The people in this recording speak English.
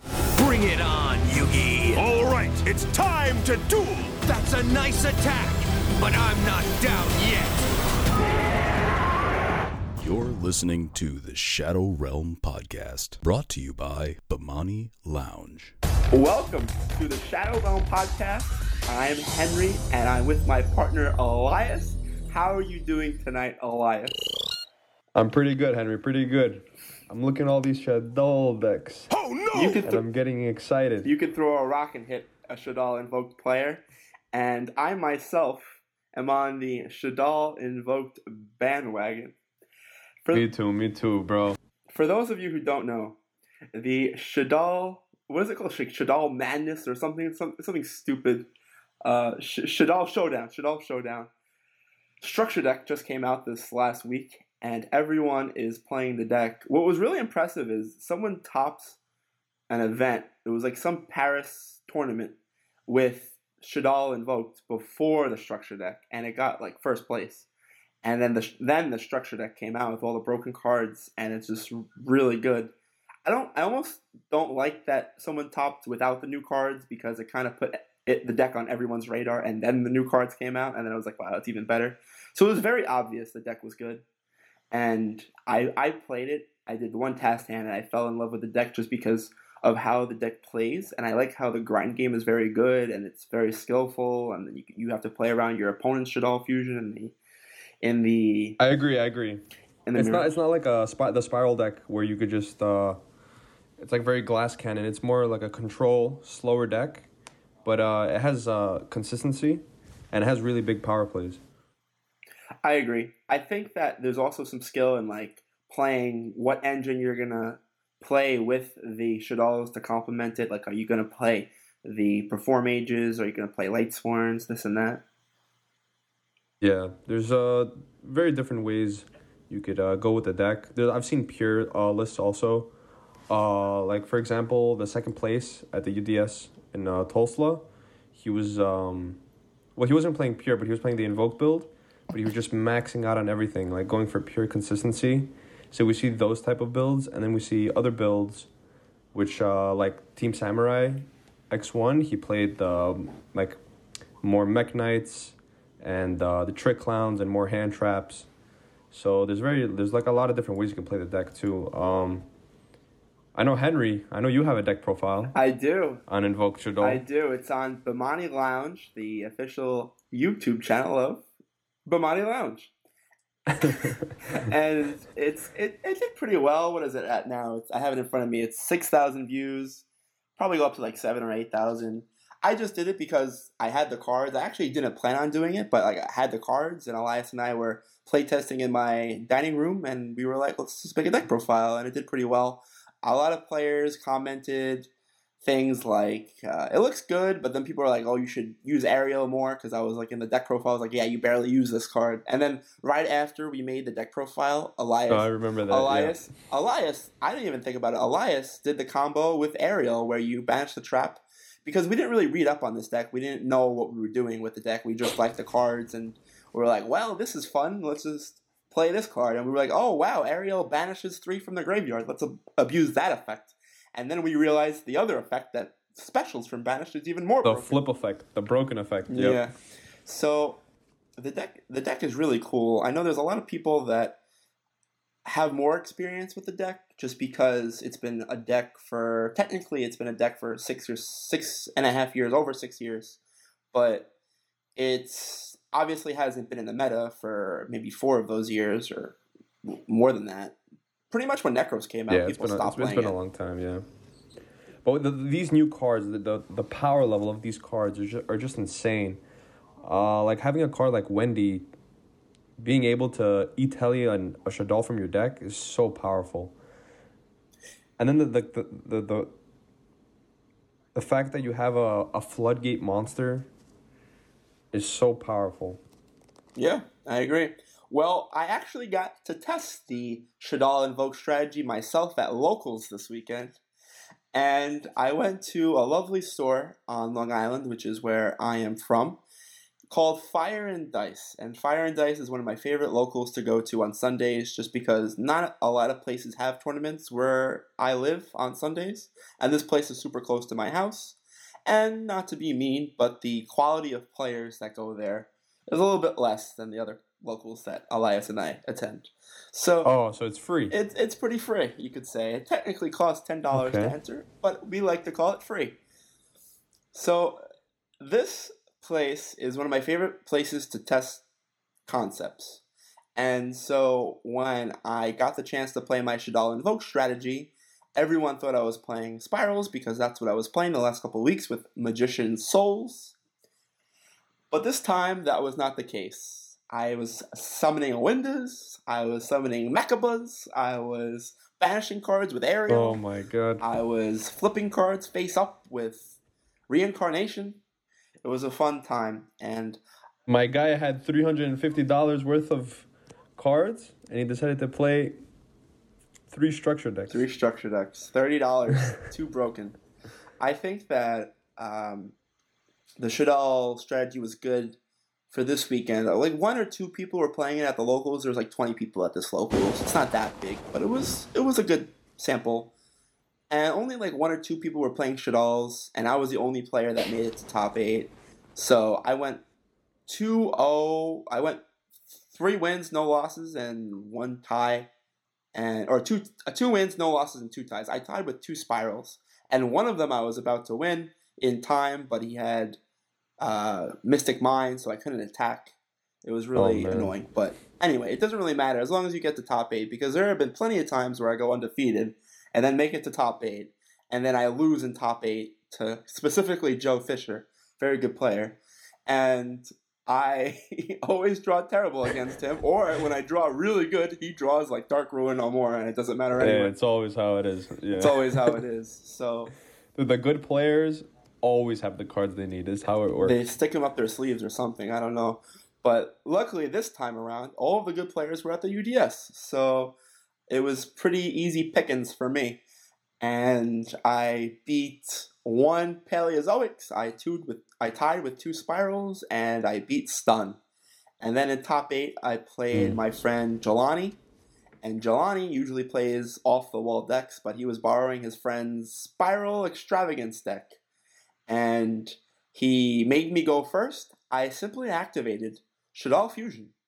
Bring it on, Yugi! Right, it's time to duel! That's a nice attack, but I'm not down yet! You're listening to the Shadow Realm podcast, brought to you by Bamani Lounge. Welcome to the Shadow Realm podcast. I'm Henry and I'm with my partner Elias. How are you doing tonight, Elias? I'm pretty good, Henry. Pretty good. I'm looking at all these Shadow decks, Oh no! You could and I'm getting excited. you could throw a rock and hit a Shaddoll invoked player, and I myself am on the Shaddoll invoked bandwagon. For, Me too. Me too, bro. for those of you who don't know, the Shaddoll what is it called? Sh- Shaddoll Madness or something some, something stupid. Uh, Sh- Shaddoll Showdown. Shaddoll Showdown. Structure deck just came out this last week, and everyone is playing the deck. What was really impressive is someone tops an event. It was like some Paris tournament with Shaddoll invoked before the structure deck, and it got like first place. And then the then the structure deck came out with all the broken cards, and it's just really good. I don't. I almost don't like that someone topped without the new cards because it kind of put it, the deck on everyone's radar, and then the new cards came out, and then I was like, wow, it's even better. So it was very obvious the deck was good, and I I played it. I did the one test hand, and I fell in love with the deck just because of how the deck plays, and I like how the grind game is very good and it's very skillful, and you you have to play around your opponent's Shaddoll fusion in the in the I agree. I agree. in the It's mirror. not. It's not like a the Spyral deck where you could just. uh It's like very glass cannon. It's more like a control slower deck, but uh it has uh consistency, and it has really big power plays. I agree. I think that there's also some skill in like playing what engine you're gonna play with the Shaddolls to complement it. Like, are you gonna play the Performages? Are you gonna play Light Sworns? This and that. Yeah, there's uh very different ways you could uh, go with the deck. There, I've seen pure uh, lists also. Uh, like for example, the second place at the UDS in uh, Tulsa, he was um, well, he wasn't playing pure, but he was playing the invoke build, but he was just maxing out on everything, like going for pure consistency. So we see those type of builds, and then we see other builds, which uh, like Team Samurai, X one, he played the like more Mekk-Knights and uh, the trick clowns and more hand traps. So there's very there's like a lot of different ways you can play the deck too. Um, I know Henry. I know you have a deck profile I do. on Invoke I do. It's on Bamani Lounge, the official YouTube channel of Bamani Lounge. and it's it, it did pretty well. What is it at now? It's, I have it in front of me. It's six thousand views. Probably go up to like seven or eight thousand. I just did it because I had the cards. I actually didn't plan on doing it, but like I had the cards, and Elias and I were playtesting in my dining room, and we were like, let's just make a deck profile, and it did pretty well. A lot of players commented things like uh, it looks good, but then people are like, "Oh, you should use Ariel more." Because I was like in the deck profile, I was like, "Yeah, you barely use this card." And then right after we made the deck profile, Elias, Oh, I remember that. yeah. Elias, Elias, I didn't even think about it. Elias did the combo with Ariel where you banish the trap because we didn't really read up on this deck. We didn't know what we were doing with the deck. We just liked the cards and we were like, "Well, this is fun. Let's just." Play this card, and we were like, "Oh wow, Ariel banishes three from the graveyard. Let's ab- abuse that effect." And then we realized the other effect that specials from banished is even more The broken. flip effect, the broken effect. Yep. Yeah. So the deck the deck is really cool. I know there's a lot of people that have more experience with the deck just because it's been a deck for technically it's been a deck for six or six and a half years, over six years. But it's obviously hasn't been in the meta for maybe four of those years or more than that. Pretty much when Nekroz came out, Yeah, it's people been, a, it's stopped been, it's been a long time. Yeah. But the, these new cards, the, the the power level of these cards are just, are just insane. Uh, like having a card like Wendy, being able to Italia and a Shaddoll from your deck is so powerful. And then the the the, the, the the fact that you have a, a floodgate monster is so powerful. Yeah, I agree. Well, I actually got to test the Shaddoll Invoke strategy myself at locals this weekend. And I went to a lovely store on Long Island, which is where I am from, called Fire and Dice. And Fire and Dice is one of my favorite locals to go to on Sundays just because not a lot of places have tournaments where I live on Sundays. And this place is super close to my house. And not to be mean, but the quality of players that go there is a little bit less than the other locals that Elias and I attend. So Oh, so it's free. it's it's pretty free, you could say. It technically costs ten dollars to enter, but we like to call it free. So this place is one of my favorite places to test concepts. And so when I got the chance to play my Shaddoll Invoke strategy, everyone thought I was playing Spyrals because that's what I was playing the last couple of weeks with Magician Souls. But this time that was not the case. I was summoning Windas, I was summoning Mechabuzz, I was banishing cards with Ariel. oh my god. I was flipping cards face up with reincarnation. It was a fun time, and My guy had three hundred and fifty dollars worth of cards, and he decided to play three structure decks. three structure decks, thirty dollars, two broken. I think that um, the Shaddoll strategy was good for this weekend. Like one or two people were playing it at the locals. There was like twenty people at this locals. It's not that big, but it was it was a good sample. And only like one or two people were playing Shaddolls, and I was the only player that made it to top eight. So I went 2-0. I went three wins, no losses, and one tie, and or two uh, two wins, no losses, and two ties. I tied with two Spyrals, and one of them I was about to win in time, but he had uh, Mystic Mine, so I couldn't attack. It was really Oh, annoying, but anyway, it doesn't really matter as long as you get to top eight because there have been plenty of times where I go undefeated and then make it to top eight, and then I lose in top eight to specifically Joe Fisher, very good player, and I always draw terrible against him, or when I draw really good, he draws like Dark Ruler No More, and it doesn't matter Yeah, anyway. it's always how it is. Yeah. It's always how it is. So the good players always have the cards they need. Is how it works. they stick them up their sleeves or something. I don't know. But luckily, this time around, all of the good players were at the UDS, so it was pretty easy pickings for me. And I beat one Paleozoics. I tied with I tied with two Spyrals, and I beat Stun. And then in top eight, I played Hmm. my friend Jelani. And Jelani usually plays off the wall decks, but he was borrowing his friend's Spyral Extravagance deck. And he made me go first. I simply activated Shaddoll Fusion,